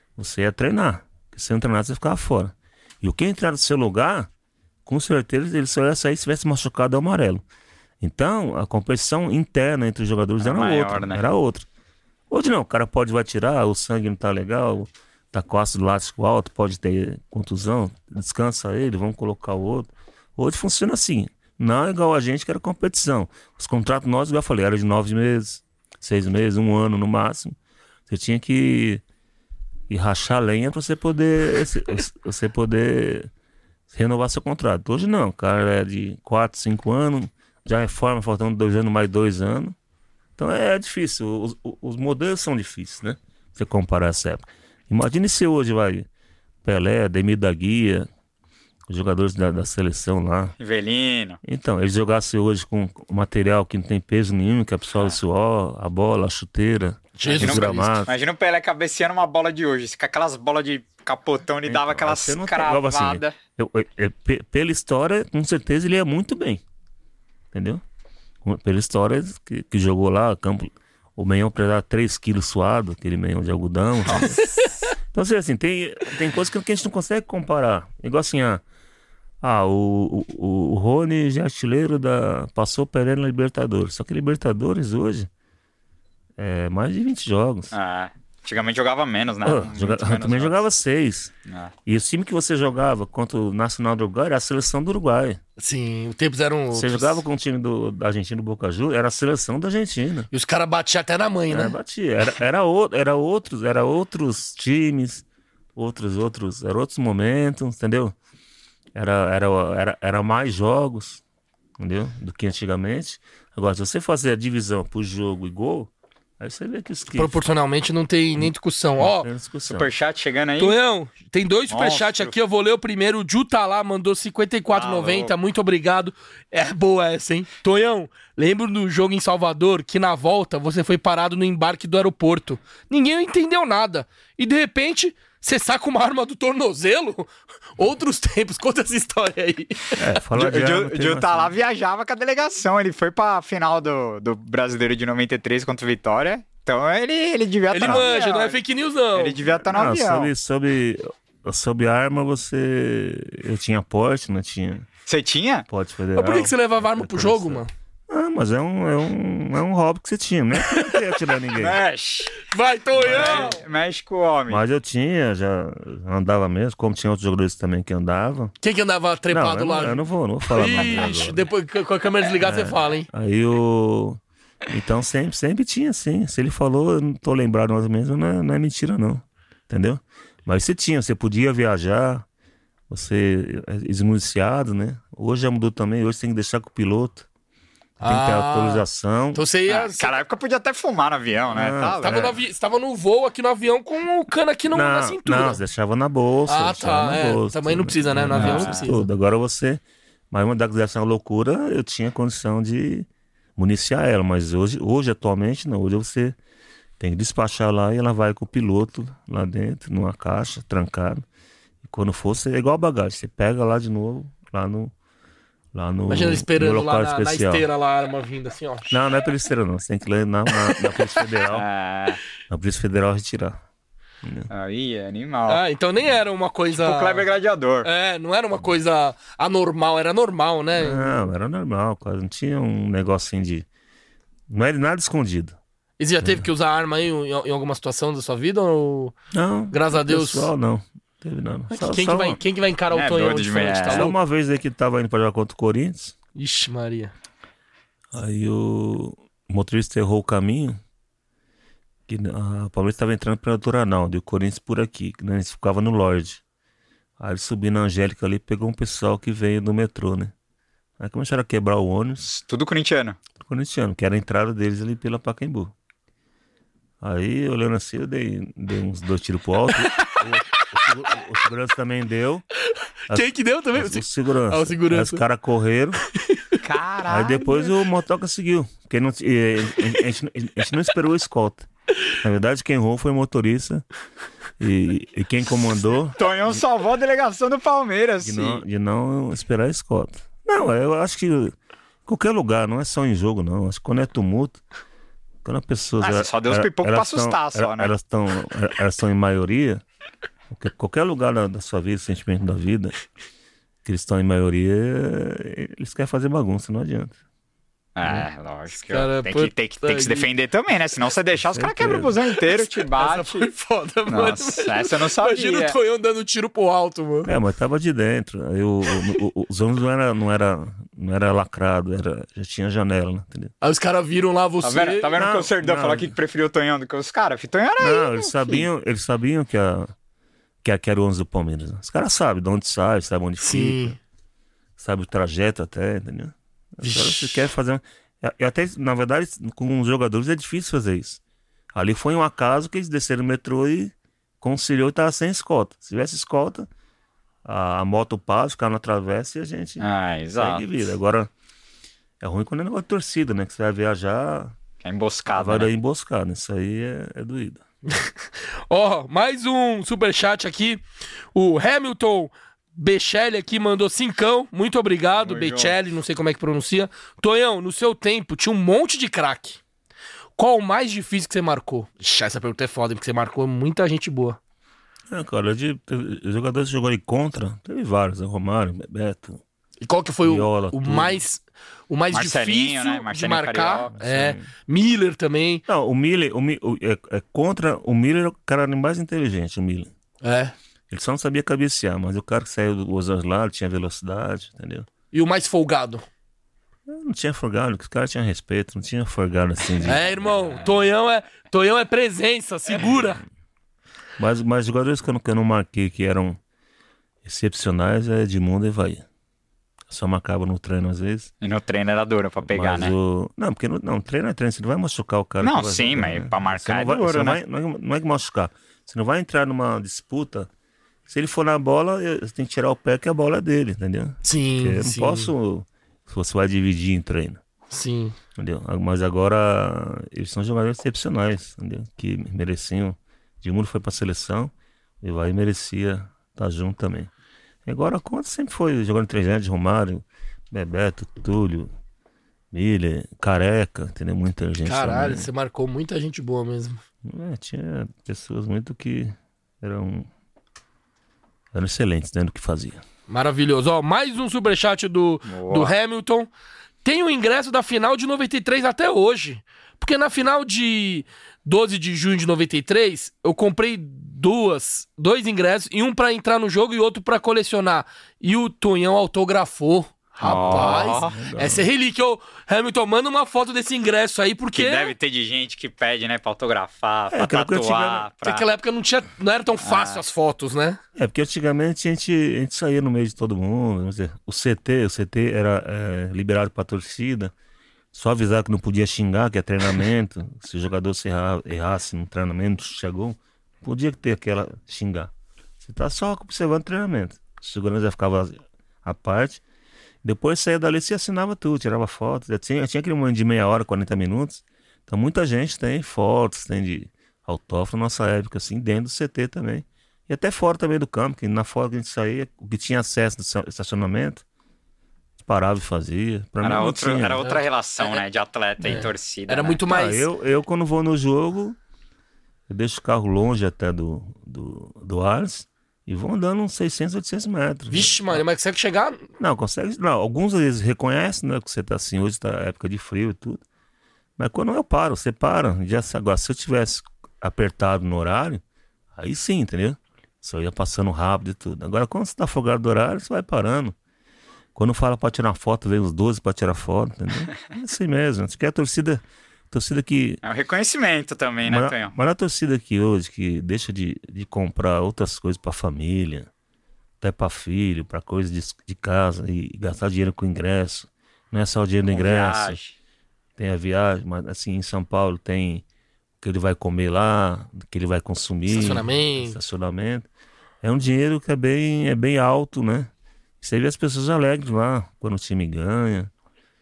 você ia treinar. Porque se não treinar, você ficava fora. E o que entrar no seu lugar, com certeza ele só ia sair se tivesse machucado amarelo. Então, a competição interna entre os jogadores era, era maior, outra. Né? Era outra. Hoje não, o cara pode vai tirar, o sangue não tá legal, tá com ácido lático alto, pode ter contusão, descansa ele, vamos colocar o outro. Hoje funciona assim. Não é igual a gente que era competição. Os contratos nossos, igual eu falei, eram de nove meses, seis meses, um ano no máximo. Você tinha que ir rachar lenha para você poder você poder renovar seu contrato. Hoje não, o cara é de quatro, cinco anos, já reforma faltando dois anos, mais dois anos. Então é difícil. Os, os modelos são difíceis, né? Você comparar essa época. Imagine se hoje vai Pelé, Demir da Guia, os jogadores da, da seleção lá. Velino. Então, eles jogassem hoje com material que não tem peso nenhum, que absorve o suor, a bola, a chuteira, Jesus os gramados. Imagina o Pelé cabeceando uma bola de hoje. Com aquelas bolas de capotão, ele dava aquelas assim, cravadas. Pe- pela história, com certeza ele ia muito bem. Entendeu? Pela história que, que jogou lá, campo, o meião pesava 3 quilos suado, aquele meião de algodão. então, assim, assim, tem, tem coisas que, a gente não consegue comparar. Igual assim, ah, ah o, o, o Rony já artilheiro da. Passou o Pelé na Libertadores. Só que Libertadores hoje é mais de 20 jogos. Ah, antigamente jogava menos, né? Muito joga- menos também jogos. jogava seis. Ah. E o time que você jogava contra o Nacional do Uruguai era a seleção do Uruguai. Sim, os tempos eram. Você outros. jogava com o time do, da Argentina do Boca Juniors, era a seleção da Argentina. E os caras batiam até na mãe, É, né? batia. Era, era, o- era outros, era outros times, outros, outros, era outros momentos, entendeu? Era, era, era, era mais jogos, entendeu? Do que antigamente. Agora, se você fazer a divisão por jogo e gol, aí você vê que os que Proporcionalmente não tem nem discussão. Ó, discussão. Superchat chegando aí. Tonhão, tem dois superchats aqui, eu vou ler o primeiro. O Ju tá lá, mandou 54,90, Ah, muito obrigado. É boa essa, hein? Tonhão, lembro do jogo em Salvador que na volta você foi parado no embarque do aeroporto. Ninguém entendeu nada. E de repente, você saca uma arma do tornozelo? Outros tempos, conta essa história aí. É, O falar de arma, Gil uma- tá lá, viajava com a delegação. Ele foi pra final do, do Brasileiro de 93 contra o Vitória. Então ele, ele devia Ele estar no manja, avião. não é fake news, não. Ele devia estar no Não, avião. sobre, sobre, sobre arma, você. Eu tinha porte, não tinha Você tinha? porte federal. Mas por que, que você levava arma pro jogo, mano? Ah, mas é um, é um, é um hobby que você tinha, né? Eu não queria atirar ninguém. Mexe. Vai, Tonhão! Mexe com o homem. Mas eu tinha, já andava mesmo, como tinha outros jogadores também que andavam. Quem que andava Não, trepado eu não, lá? eu não vou, não vou falar nada Ixi, agora. depois com a câmera desligada você fala, hein? Aí o. Então sempre, sempre tinha, sim. Se ele falou, eu não tô lembrado mais ou menos, não é, não é mentira, não. Entendeu? Mas você tinha, você podia viajar, você é esmuniciado, né? Hoje já mudou também, hoje tem que deixar com o piloto. Tem que ter Ah. autorização. Então você ia. Ah, época podia até fumar no avião, né? Não, Tá Tava louco. no, avi... Você tava no voo aqui no avião com o cano aqui no- na não, cintura. não, você deixava na bolsa. Ah, deixava tá, na é. bolsa, Também não precisa, né? No Ah, avião não isso precisa. Tudo. Agora você. Mas uma das dessa loucura, eu tinha condição de municiar ela. Mas hoje, hoje atualmente, não. Hoje você tem que despachar lá e ela vai com o piloto lá dentro, numa caixa, trancado. E quando for, você, é igual a bagagem. Você pega lá de novo, lá no. Lá no, Imagina ele no esperando local lá na, na esteira lá, a arma vindo assim, ó. Não, não é pela esteira, não. Você tem que ir lá na, na, na Polícia Federal. É, na Polícia Federal retirar. aí, é animal. Ah, então nem era uma coisa. o Kleber Gladiador. É, não era uma coisa anormal, era normal, né? Não, era normal, quase não tinha um negocinho de. Não era nada escondido. E você já teve que usar arma aí em, em alguma situação da sua vida? Ou... Não. Graças a Deus. Pessoal, não. Teve não. Só, quem, só que vai, uma, quem que vai encarar É o Tonhão doido de de frente, mulher. tá louco? uma vez aí que tava indo pra jogar contra o Corinthians. Ixi, Maria. Aí o motorista errou o caminho. Que a Palmeiras estava entrando pela doutora Arnaldo e o Corinthians por aqui. Que né, eles ficava no Lorde. Aí ele subiu na Angélica ali pegou um pessoal que veio do metrô, né? Aí começaram a quebrar o ônibus. Tudo corintiano. corintiano, que era a entrada deles ali pela Pacaembu. Aí, olhando assim, eu dei, dei uns dois tiros pro alto. o, o segu- o segurança também deu. Quem que deu também? O segurança. Ah, o segurança. Aí os caras correram. Caralho. Aí depois o motoca seguiu. Porque não, e, a, gente, a gente não esperou a escolta. Na verdade, quem errou foi o motorista. E, e quem comandou Tonhão salvou a delegação do Palmeiras. de não, de não esperar a escolta. Não, eu acho que em qualquer lugar, não é só em jogo, não. Acho que quando é tumulto, quando a pessoa. Ah, só deu os pipocos pra assustar, só, né? Elas estão elas estão em maioria. Qualquer- Qualquer lugar da, da sua vida, sentimento da vida, que eles estão em maioria, eles querem fazer bagunça, não adianta. É, lógico. que, cara, tem, que, tem, que, tem que se defender também, né? Senão você deixar, os caras quebram o busão inteiro, te Essa bate. foi foda, mano. Nossa, essa eu não sabia. Imagina o Tonhão dando tiro pro alto, mano. É, mas tava de dentro. Aí o, o- o- os ônibus não era, não era, não era lacrado, era, já tinha janela, né, entendeu? Aí os caras viram lá Tá você. vendo, tá vendo que Não, o Serdão falou aqui que preferiu o Tonhão do que os caras? Tonhão era aí. Não, meu eles filho. sabiam, eles sabiam que, a, que, a, que era o ônibus do Palmeiras. né? Os caras sabem de onde sai, sabem onde Sim. fica, sabem o trajeto até, entendeu? Agora Vixe. você quer fazer. um- E até, na verdade, com os jogadores é difícil fazer isso. Ali foi um acaso que eles desceram no metrô e conciliou e tava sem escolta. Se tivesse escolta, a, a moto passa, ficar na travessa e a gente Ah, exato. segue vida. Agora, é ruim quando é negócio de torcida, né? Que você vai viajar, É emboscada, vai né? emboscada. Isso aí é, é doído. Ó, mais um superchat aqui. O Hamilton Bechelli aqui mandou cincão. Muito obrigado, Tamo Bechelli, não sei como é que pronuncia. Tonhão, no seu tempo tinha um monte de craque. Qual o mais difícil que você marcou? Ixi, essa pergunta é foda, porque você marcou muita gente boa. É, cara, de, teve- os jogadores que jogou aí contra, teve vários, né? Romário, Bebeto. E qual que foi o, Viola, o tudo. mais o mais Marcelinho, difícil né? de marcar? Carioca, é, sim. Miller também. Não, o Miller, o, o- é, é contra o Miller, o cara era mais inteligente, o Miller. É. Ele só não sabia cabecear, mas o cara que saiu do Osaslar tinha velocidade, entendeu? E o mais folgado? Não tinha forgado, que os caras tinham respeito, não tinha forgado assim. de- É, irmão, Tonhão é, Tonhão é presença, segura. Mas, mas jogadores que eu, não, que eu não marquei que eram excepcionais é Edmundo e Evaí. Só marcava no treino às vezes. E no treino era duro pra pegar, mas né? o... Não, porque no, não, treino é treino, você não vai machucar o cara. Não, sim, jogar, mas né? pra Você marcar não é vai, duro, você não né? vai- não, é, não é que machucar. Você não vai entrar numa disputa. Se ele for na bola, você tem que tirar o pé que a bola é dele, entendeu? Sim, Porque eu não posso. Se você vai dividir em treino. Sim. Entendeu? Mas agora eles são jogadores excepcionais, entendeu? Que mereciam. Edmundo foi pra seleção, e vai merecia estar junto também. E agora a conta sempre foi jogando três anos de Romário, Bebeto, Túlio, Miller, Careca, entendeu? Muita gente. Caralho, também. você marcou muita gente boa mesmo. É, tinha pessoas muito que eram, eram excelentes dentro do que fazia. Maravilhoso. Ó, mais um superchat do, Boa. do Hamilton. Tem o ingresso da final de 93 até hoje. Porque na final de 12 de junho de 93, eu comprei duas, dois ingressos, e um pra entrar no jogo e outro pra colecionar. E o Tonhão autografou. Rapaz, Ó. essa é relíquia. Ô, Hamilton, manda uma foto desse ingresso aí, porque Que deve ter de gente que pede, né, pra autografar, pra aquela coisa tatuar, antigamente- pra... naquela época não, tinha, não era tão fácil as fotos, né? É, porque antigamente a gente, a gente saía no meio de todo mundo. Dizer, o CT, o CT era é, liberado para torcida. Só avisar que não podia xingar, que é treinamento. Se o jogador se errasse no treinamento, chegou, podia ter aquela xingar. Você tá só observando o treinamento. O segurança ficava à parte. Depois saía dali, você assinava tudo, tirava fotos. Já tinha, tinha aquele momento de meia hora, 40 minutos. Então muita gente tem fotos, tem de autógrafo na nossa época, assim, dentro do CT também. E até fora também do campo, que na foto que a gente saía, o que tinha acesso no esta- estacionamento, a gente parava e fazia. Pra mim Era, não outro, tinha. era outra relação, né, de atleta É. e torcida, Era né? muito Ah, mais. eu, eu, quando vou no jogo, eu deixo o carro longe até do, do, do Ars e vou andando uns 600, 800 metros. Vixe, mano, mas consegue chegar. Não, consegue. Não, alguns vezes reconhecem, né? Que você tá assim, hoje tá época de frio e tudo. Mas quando eu paro, você para. Já, se- agora, se eu tivesse apertado no horário, aí sim, entendeu? Só ia passando rápido e tudo. Agora, quando você tá folgado do horário, você vai parando. Quando fala pra tirar foto, vem os 12 pra tirar foto, entendeu? É assim mesmo. Acho que é a torcida, torcida que. É um reconhecimento também, né, Mas, Tonhão? mas a torcida aqui hoje que deixa de, de comprar outras coisas pra família, até pra filho, pra coisa de, de casa e gastar dinheiro com ingresso. Não é só o dinheiro do ingresso, viagem. tem a viagem, mas assim em São Paulo tem o que ele vai comer lá, o que ele vai consumir, Estacionamento. estacionamento. É um dinheiro que é bem, é bem alto, né? Você vê as pessoas alegres lá quando o time ganha.